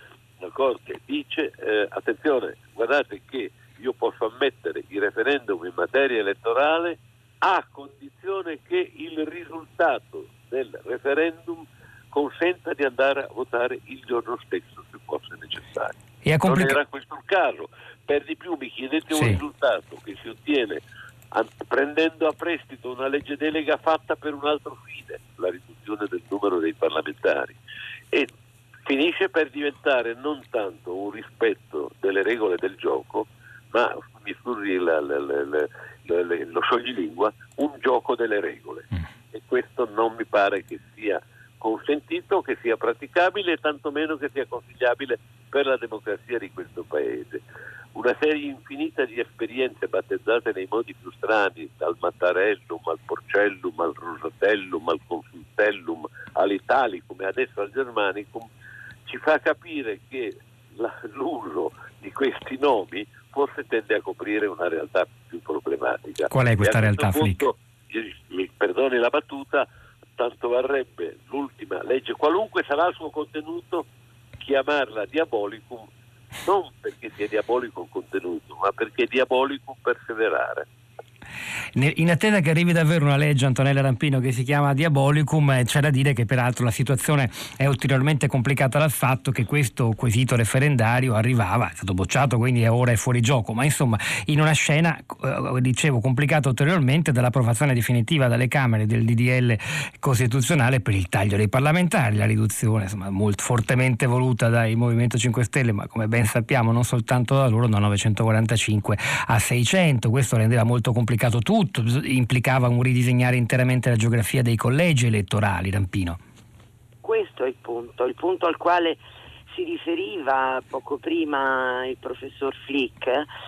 la Corte dice, eh, attenzione, guardate che io posso ammettere il referendum in materia elettorale a condizione che il risultato del referendum consenta di andare a votare il giorno stesso se fosse necessario. Complica- non era questo il caso. Per di più mi chiedete sì. un risultato che si ottiene prendendo a prestito una legge delega fatta per un altro fine, la riduzione del numero dei parlamentari, e finisce per diventare non tanto un rispetto delle regole del gioco, ma mi scusi la, la, la, lo scioglilingua, un gioco delle regole. Mm. E questo non mi pare che sia consentito, che sia praticabile e tantomeno che sia consigliabile per la democrazia di questo Paese. Una serie infinita di esperienze battezzate nei modi più strani, dal Mattarellum al Porcellum al Rosatellum al Consultellum all'Italicum e adesso al Germanicum, ci fa capire che la, l'uso di questi nomi forse tende a coprire una realtà più problematica. Qual è questa realtà, punto? Mi perdoni la battuta, tanto varrebbe l'ultima legge, qualunque sarà il suo contenuto, chiamarla diabolicum non perché sia diabolico il contenuto, ma perché è diabolico perseverare. In attesa che arrivi davvero una legge, Antonella Rampino, che si chiama Diabolicum, eh, c'è da dire che peraltro la situazione è ulteriormente complicata dal fatto che questo quesito referendario arrivava, è stato bocciato, quindi ora è fuori gioco, ma insomma in una scena, eh, dicevo, complicata ulteriormente dall'approvazione definitiva dalle Camere del DDL costituzionale per il taglio dei parlamentari, la riduzione insomma, molto fortemente voluta dai Movimento 5 Stelle, ma come ben sappiamo non soltanto da loro, da 945 a 600. Questo rendeva molto complicato tutto tutto, implicava un ridisegnare interamente la geografia dei collegi elettorali, Rampino. Questo è il punto, il punto al quale si riferiva poco prima il professor Flick